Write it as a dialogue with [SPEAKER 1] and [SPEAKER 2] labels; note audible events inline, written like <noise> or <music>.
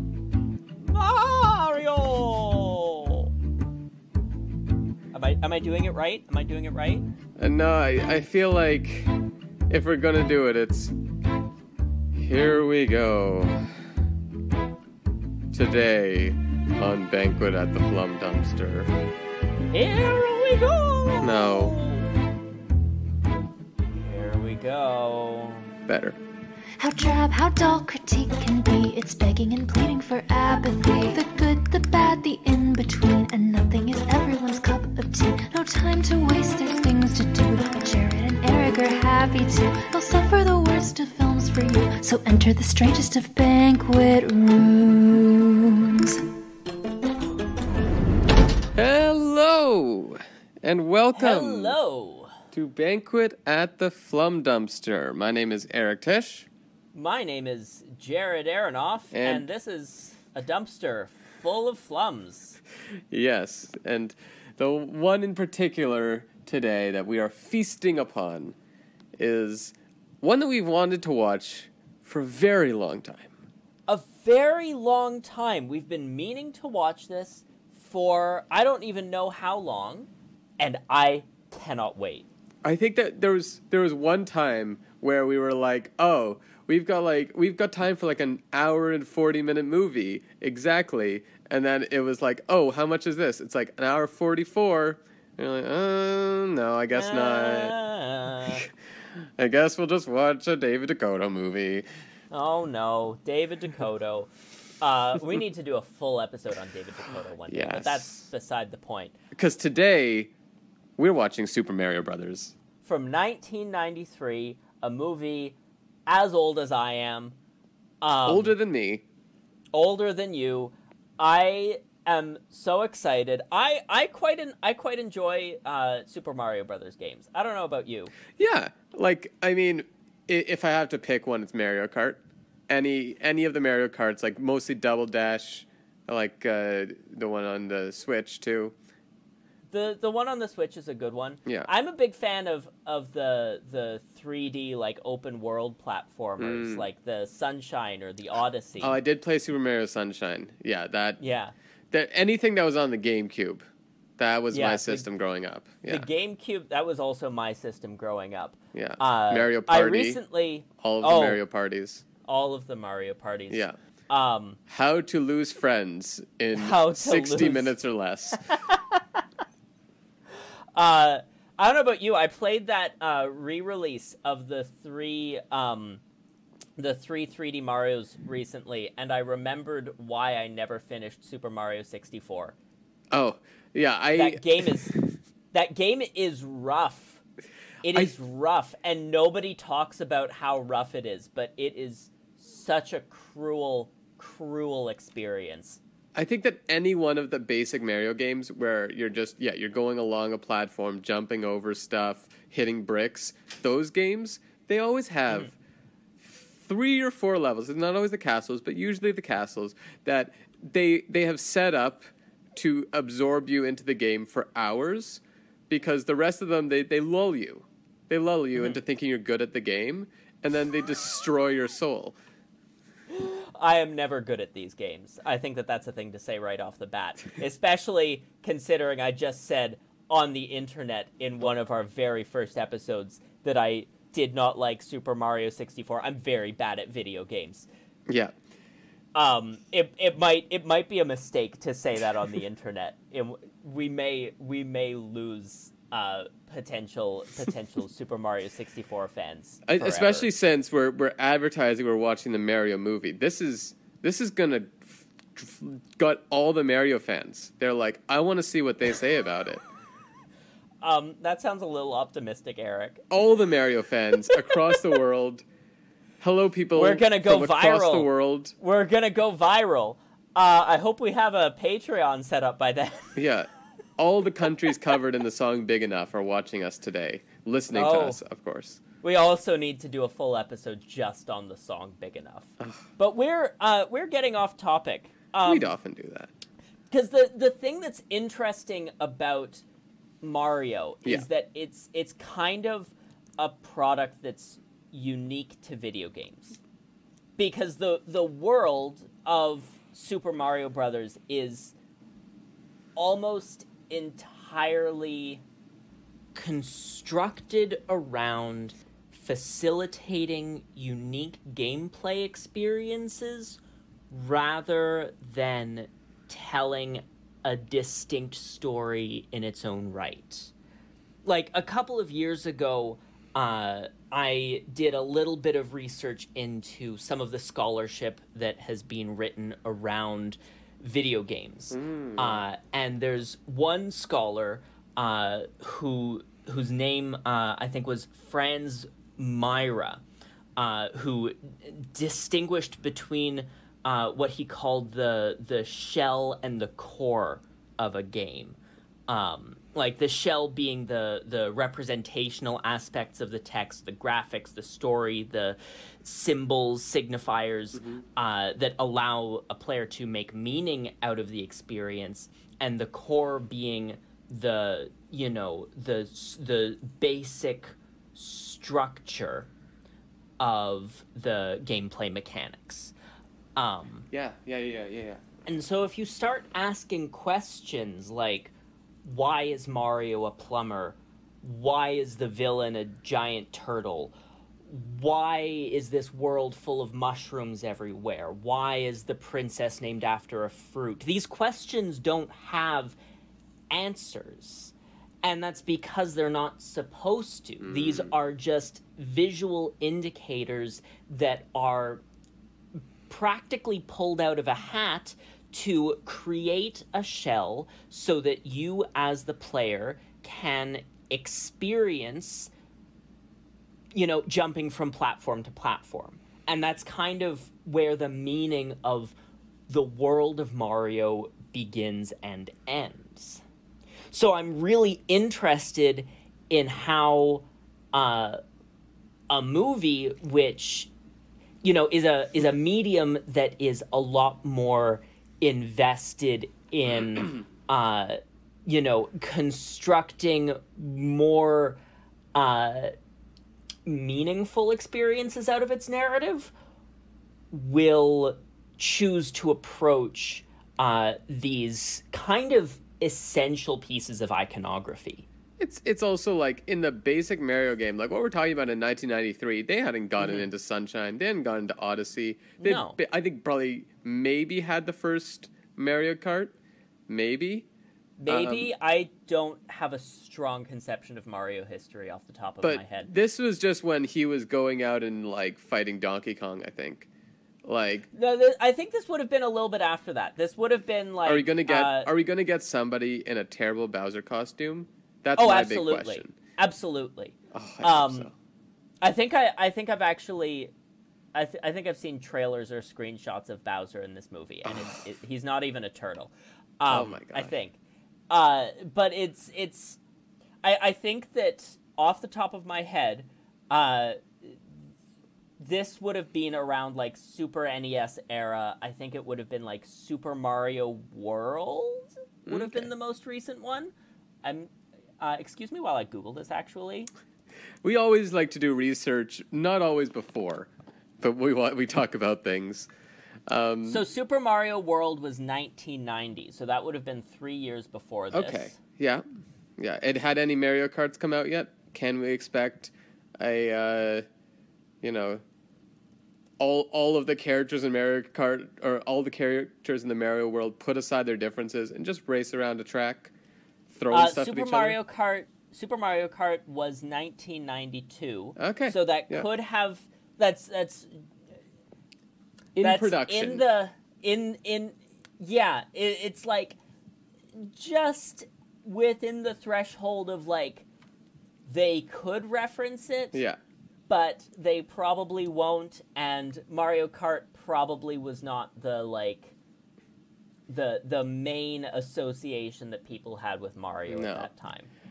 [SPEAKER 1] Mario. Am I am I doing it right? Am I doing it right?
[SPEAKER 2] Uh, no, I, I feel like if we're gonna do it, it's here we go. Today on Banquet at the Flum Dumpster.
[SPEAKER 1] Here we go.
[SPEAKER 2] No,
[SPEAKER 1] Here we go.
[SPEAKER 2] better.
[SPEAKER 3] How drab, how dull critique can be. It's begging and pleading for apathy. The good, the bad, the in between. And nothing is everyone's cup of tea. No time to waste, there's things to do. Jared and Eric are happy too. They'll suffer the worst of films for you. So enter the strangest of banquet rooms.
[SPEAKER 2] Hello and welcome
[SPEAKER 1] Hello.
[SPEAKER 2] to Banquet at the Flum Dumpster. My name is Eric Tish.
[SPEAKER 1] My name is Jared Aronoff, and,
[SPEAKER 2] And-
[SPEAKER 1] this is a dumpster full of flums.
[SPEAKER 2] Yes, and the one in particular today that we are feasting upon is one that we've wanted to watch for a very long time.
[SPEAKER 1] A very long time. We've been meaning to watch this for I don't even know how long, and I cannot wait.
[SPEAKER 2] I think that there was there was one time where we were like, "Oh, we've got like we've got time for like an hour and 40 minute movie exactly." And then it was like, "Oh, how much is this?" It's like an hour 44. And you're like, "Uh, no, I guess not.
[SPEAKER 1] Ah. <laughs>
[SPEAKER 2] I guess we'll just watch a David Dakota movie."
[SPEAKER 1] oh no, David Dakota. Uh, we need to do a full episode on David Dakota one day, but that's beside the point.
[SPEAKER 2] Because today we're watching Super Mario Brothers.
[SPEAKER 1] From 1993, a movie as old as I am, um,
[SPEAKER 2] Older than me.
[SPEAKER 1] older than you. I am so excited. I I quite en- I quite enjoy uh, Super Mario Brothers games. I don't know about you.
[SPEAKER 2] Yeah, like I mean, if I have to pick one, it's Mario Kart. Any any of the Mario Karts, like mostly Double Dash, like uh, the one on the Switch too.
[SPEAKER 1] The the one on the Switch is a good one.
[SPEAKER 2] Yeah.
[SPEAKER 1] I'm a big fan of of the the 3D like open world platformers like the Sunshine or the Odyssey.
[SPEAKER 2] Mm. Oh, I did play Super Mario Sunshine. Yeah, that
[SPEAKER 1] yeah.
[SPEAKER 2] that anything that was on the GameCube, that was
[SPEAKER 1] Yeah,
[SPEAKER 2] my
[SPEAKER 1] the-
[SPEAKER 2] system growing up. Yeah,
[SPEAKER 1] The GameCube that was also my system growing up.
[SPEAKER 2] yeah.
[SPEAKER 1] Uh,
[SPEAKER 2] Mario
[SPEAKER 1] I recently
[SPEAKER 2] all of the
[SPEAKER 1] oh.
[SPEAKER 2] Mario parties.
[SPEAKER 1] all of the Mario parties.
[SPEAKER 2] Yeah.
[SPEAKER 1] Um
[SPEAKER 2] How to lose friends in 60
[SPEAKER 1] lose-
[SPEAKER 2] minutes or less. <laughs>
[SPEAKER 1] Uh, I don't know about you. I played that uh, re-release of the three, um, the three 3D Mario's recently, and I remembered why I never finished Super Mario 64.
[SPEAKER 2] oh, yeah, I
[SPEAKER 1] That game is, that game is rough. It is I- rough, and nobody talks about how rough it is, but it is such a cruel, cruel experience.
[SPEAKER 2] I think that any one of the basic Mario games where you're just yeah, you're going along a platform, jumping over stuff, hitting bricks, those games, they always have mm-hmm. three or four levels. It's not always the castles, but usually the castles that they they have set up to absorb you into the game for hours because the rest of them they, they lull you. They lull you mm-hmm. into thinking you're good at the game and then they destroy your soul.
[SPEAKER 1] I am never good at these games. I think that that's a thing to say right off the bat, <laughs> especially considering I just said on the internet in one of our very first episodes that I did not like Super Mario 64. I'm very bad at video games.
[SPEAKER 2] Yeah.
[SPEAKER 1] Um, it, it might it might be a mistake to say that on the <laughs> internet. It, we may we may lose uh, potential potential <laughs> Super Mario 64 fans,
[SPEAKER 2] I- especially since we're we're advertising we're watching the Mario movie. This is this is gonna f- f- got all the Mario fans. They're like, I want to see what they say about it. <laughs>
[SPEAKER 1] Um, that sounds a little optimistic, Eric.
[SPEAKER 2] All the Mario fans <laughs> across the world. Hello, people.
[SPEAKER 1] We're gonna go
[SPEAKER 2] from across the world.
[SPEAKER 1] We're gonna go viral. Uh, I hope we have a Patreon set up by then.
[SPEAKER 2] Yeah, all the countries covered in the song "Big Enough" are watching us today, listening to
[SPEAKER 1] Oh.
[SPEAKER 2] us, of course.
[SPEAKER 1] we also need to do a full episode just on the song "Big Enough." but we're uh, we're getting off topic. Um,
[SPEAKER 2] We'd often do that.
[SPEAKER 1] because the the thing that's interesting about Mario is
[SPEAKER 2] Yeah.
[SPEAKER 1] that it's it's kind of a product that's unique to video games. because the the world of Super Mario Brothers is almost entirely constructed around facilitating unique gameplay experiences rather than telling a distinct story in its own right. Like a couple of years ago, uh, I did a little bit of research into some of the scholarship that has been written around video games. Uh, and there's one scholar uh, who whose name uh, I think was Frans Mäyrä, uh, who distinguished between uh, what he called the the shell and the core of a game. Um, like the shell being the the representational aspects of the text, the graphics, the story, the symbols, signifiers uh, that allow a player to make meaning out of the experience, and the core being the you know the the basic structure of the gameplay mechanics. Um,
[SPEAKER 2] Yeah, yeah, yeah, yeah, yeah.
[SPEAKER 1] and so if you start asking questions like, why is Mario a plumber? Why is the villain a giant turtle? Why is this world full of mushrooms everywhere? Why is the princess named after a fruit? These questions don't have answers. And that's because they're not supposed to. These mm. are just visual indicators that are practically pulled out of a hat to create a shell so that you, as the player, can experience, you know, jumping from platform to platform. And that's kind of where the meaning of the world of Mario begins and ends. So I'm really interested in how uh, a movie which you know is a is a medium that is a lot more invested in <clears throat> uh you know constructing more uh meaningful experiences out of its narrative will choose to approach uh these kind of essential pieces of iconography
[SPEAKER 2] It's it's also like in the basic Mario game, like what we're talking about in 1993. They hadn't gotten into Sunshine. They hadn't gotten into Odyssey. They,
[SPEAKER 1] No.
[SPEAKER 2] I think probably maybe had the first Mario Kart, maybe.
[SPEAKER 1] maybe i don't have a strong conception of mario history off the top of
[SPEAKER 2] But
[SPEAKER 1] my head
[SPEAKER 2] this was just when he was going out and like fighting Donkey Kong. I think. Like,
[SPEAKER 1] No, th- I think this would have been a little bit after that. This would have been like.
[SPEAKER 2] are we gonna get?
[SPEAKER 1] uh,
[SPEAKER 2] are we gonna get somebody in a terrible Bowser costume? That's
[SPEAKER 1] oh,
[SPEAKER 2] my
[SPEAKER 1] absolutely,
[SPEAKER 2] big question.
[SPEAKER 1] absolutely.
[SPEAKER 2] Oh, I
[SPEAKER 1] Um,
[SPEAKER 2] so.
[SPEAKER 1] I think I, I think I've actually, I, th- I think I've seen trailers or screenshots of Bowser in this movie, and it's, <sighs> it, he's not even a turtle. Um,
[SPEAKER 2] Oh my god!
[SPEAKER 1] I think, uh, but it's it's, I I think that off the top of my head, uh, this would have been around like Super NES era. I think it would have been like Super Mario World would have been the most recent one. I'm, uh, excuse me while I Google this actually.
[SPEAKER 2] We always like to do research, not always before, but we we talk about things. Um,
[SPEAKER 1] So Super Mario World was 1990, so that would have been three years before this.
[SPEAKER 2] okay, yeah, yeah. It had any Mario Karts come out yet? Can we expect a, uh, you know, all all of the characters in Mario Kart or all the characters in the Mario world put aside their differences and just race around a track, throwing
[SPEAKER 1] Uh,
[SPEAKER 2] stuff
[SPEAKER 1] Super
[SPEAKER 2] at each
[SPEAKER 1] Mario
[SPEAKER 2] other?
[SPEAKER 1] Kart. Super Mario Kart was 1992.
[SPEAKER 2] Okay,
[SPEAKER 1] So that
[SPEAKER 2] yeah.
[SPEAKER 1] could have. That's that's
[SPEAKER 2] In
[SPEAKER 1] that's
[SPEAKER 2] production.
[SPEAKER 1] in the in in yeah. It, it's like just within the threshold of like they could reference it.
[SPEAKER 2] yeah.
[SPEAKER 1] but they probably won't and mario kart probably was not the like the the main association that people had with mario
[SPEAKER 2] No.
[SPEAKER 1] at that time